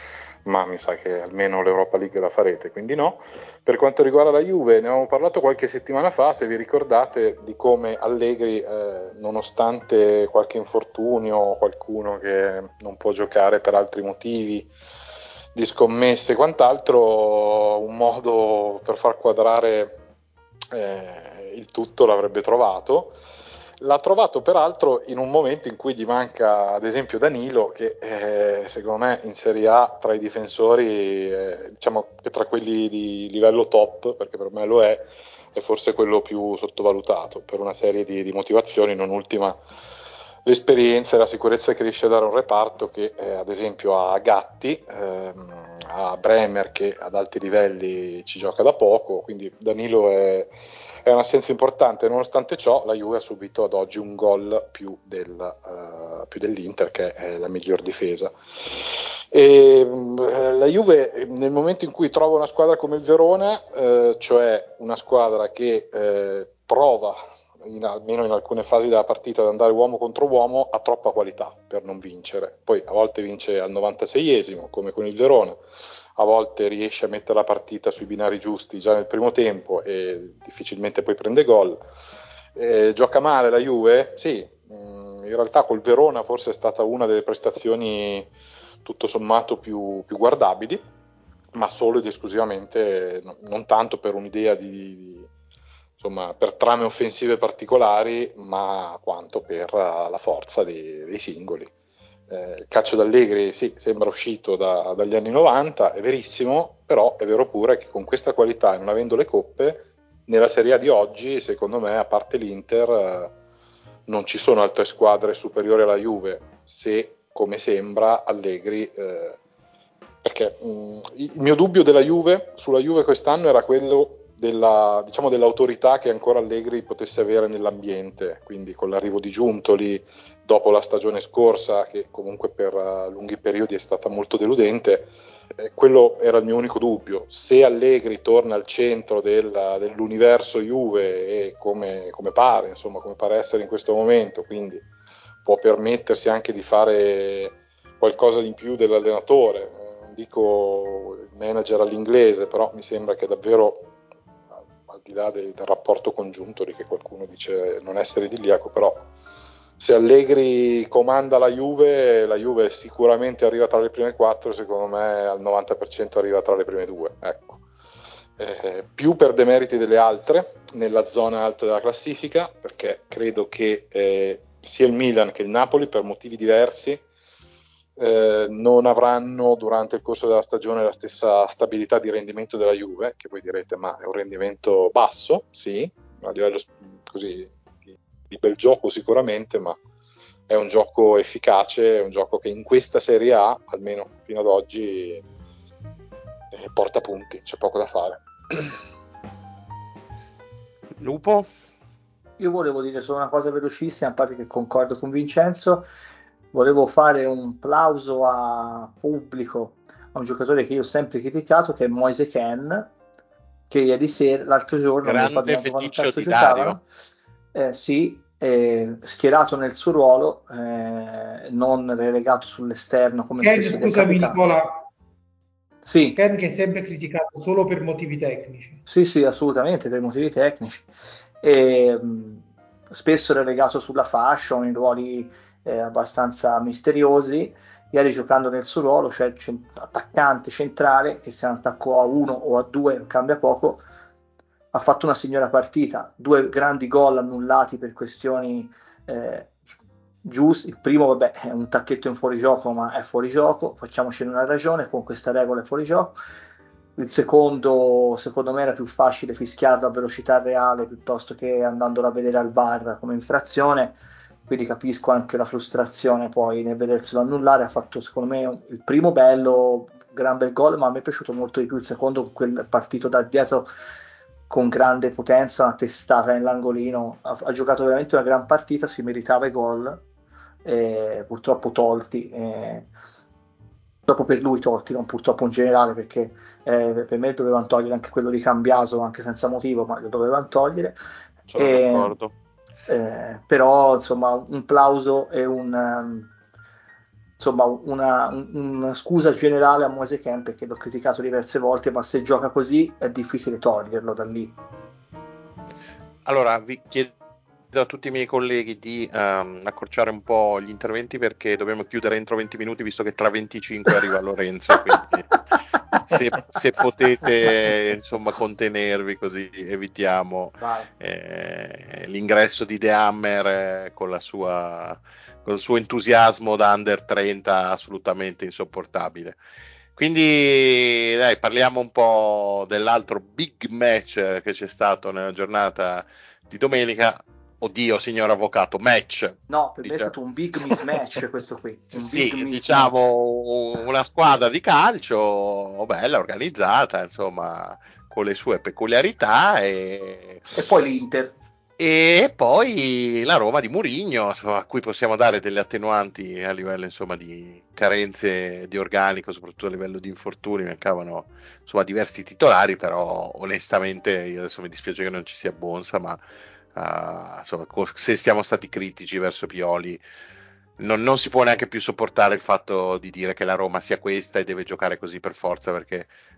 ma mi sa che almeno l'Europa League la farete, quindi no. Per quanto riguarda la Juve, ne avevamo parlato qualche settimana fa, se vi ricordate, di come Allegri, eh, nonostante qualche infortunio qualcuno che non può giocare per altri motivi, di scommesse e quant'altro, un modo per far quadrare eh, il tutto l'avrebbe trovato L'ha trovato peraltro in un momento in cui gli manca ad esempio Danilo, che eh, secondo me in Serie A tra i difensori, eh, diciamo che tra quelli di livello top, perché per me lo è, è forse quello più sottovalutato per una serie di, di motivazioni, non ultima l'esperienza e la sicurezza che riesce a dare un reparto che eh, ad esempio ha Gatti, ehm, a Bremer che ad alti livelli ci gioca da poco, quindi Danilo è, è un'assenza importante, nonostante ciò la Juve ha subito ad oggi un gol più, del, uh, più dell'Inter che è la miglior difesa. E, uh, la Juve nel momento in cui trova una squadra come il Verona, uh, cioè una squadra che eh, prova in, almeno in alcune fasi della partita ad andare uomo contro uomo ha troppa qualità per non vincere. Poi a volte vince al 96esimo, come con il Verona, a volte riesce a mettere la partita sui binari giusti già nel primo tempo e difficilmente poi prende gol. Eh, gioca male la Juve? Sì, mm, in realtà col Verona forse è stata una delle prestazioni tutto sommato più, più guardabili, ma solo ed esclusivamente, no, non tanto per un'idea di, di insomma, per trame offensive particolari, ma quanto per la forza dei, dei singoli. Eh, il calcio d'Allegri sì, sembra uscito da, dagli anni 90, è verissimo, però è vero pure che con questa qualità e non avendo le coppe, nella Serie A di oggi, secondo me, a parte l'Inter, eh, non ci sono altre squadre superiori alla Juve, se come sembra Allegri... Eh, perché mh, mm, il mio dubbio della Juve, sulla Juve quest'anno era quello della, diciamo, dell'autorità che ancora Allegri potesse avere nell'ambiente, quindi con l'arrivo di Giuntoli dopo la stagione scorsa, che comunque per uh, lunghi periodi è stata molto deludente, eh, quello era il mio unico dubbio. Se Allegri torna al centro del, dell'universo Juve e come, come, pare, insomma, come pare essere in questo momento, quindi può permettersi anche di fare qualcosa di più dell'allenatore, eh, non dico il manager all'inglese, però mi sembra che davvero di là de, del rapporto congiunto di che qualcuno dice non essere idilliaco, però se Allegri comanda la Juve, la Juve sicuramente arriva tra le prime quattro, secondo me al 90% arriva tra le prime due. Ecco. Eh, più per demeriti delle altre nella zona alta della classifica, perché credo che eh, sia il Milan che il Napoli, per motivi diversi, eh, non avranno durante il corso della stagione la stessa stabilità di rendimento della Juve, che voi direte ma è un rendimento basso, sì, a livello così, di, di bel gioco sicuramente, ma è un gioco efficace, è un gioco che in questa Serie A, almeno fino ad oggi, eh, porta punti, c'è poco da fare. Lupo? Io volevo dire solo una cosa velocissima, a parte che concordo con Vincenzo, volevo fare un plauso a pubblico a un giocatore che io ho sempre criticato che è Moise Ken che ieri sera, l'altro giorno grande feticcio di Dario. eh, sì, eh, schierato nel suo ruolo eh, non relegato sull'esterno come Ken, scusami Nicola. Sì. Ken che è sempre criticato solo per motivi tecnici. Sì sì assolutamente per motivi tecnici. E, mh, spesso relegato sulla fascia in ruoli eh, abbastanza misteriosi. Ieri giocando nel suo ruolo, cioè attaccante centrale, che un attacco a 1 o a 2 cambia poco, ha fatto una signora partita, due grandi gol annullati per questioni eh, giuste. Il primo, vabbè, è un tacchetto in fuorigioco, ma è fuorigioco, facciamocene una ragione, con questa regola è fuorigioco. Il secondo, secondo me, era più facile fischiarlo a velocità reale piuttosto che andandolo a vedere al VAR come infrazione quindi capisco anche la frustrazione poi nel vederselo annullare. Ha fatto secondo me il primo bello, gran bel gol, ma a me è piaciuto molto di più il secondo, quel partito da dietro con grande potenza, una testata nell'angolino. Ha, ha giocato veramente una gran partita, si meritava i gol, eh, purtroppo tolti. Eh, dopo per lui tolti, non purtroppo in generale, perché eh, per me dovevano togliere anche quello di Cambiaso, anche senza motivo, ma lo dovevano togliere. Sono e, d'accordo eh, però insomma un plauso e un, um, insomma, una, un, una, scusa generale a Moise Kemp perché l'ho criticato diverse volte ma se gioca così è difficile toglierlo da lì. Allora vi chiedo a tutti i miei colleghi di um, accorciare un po' gli interventi perché dobbiamo chiudere entro 20 minuti visto che tra 25 arriva Lorenzo quindi se, se, potete insomma contenervi così evitiamo eh, l'ingresso di The Hammer eh, con, la sua, con il suo entusiasmo da under 30 assolutamente insopportabile. Quindi dai, parliamo un po' dell'altro big match che c'è stato nella giornata di domenica. Oddio, signor avvocato, match. No, per diciamo. me è stato un big mismatch questo qui. Un sì, diciamo una squadra di calcio bella, organizzata, insomma, con le sue peculiarità. E, e poi l'Inter e poi la Roma di Murigno, a cui possiamo dare delle attenuanti a livello insomma, di carenze di organico, soprattutto a livello di infortuni, mancavano insomma, diversi titolari, però onestamente io adesso mi dispiace che non ci sia Bonsa, ma uh, insomma, se siamo stati critici verso Pioli, non, non, si può neanche più sopportare il fatto di dire che la Roma sia questa e deve giocare così per forza, perché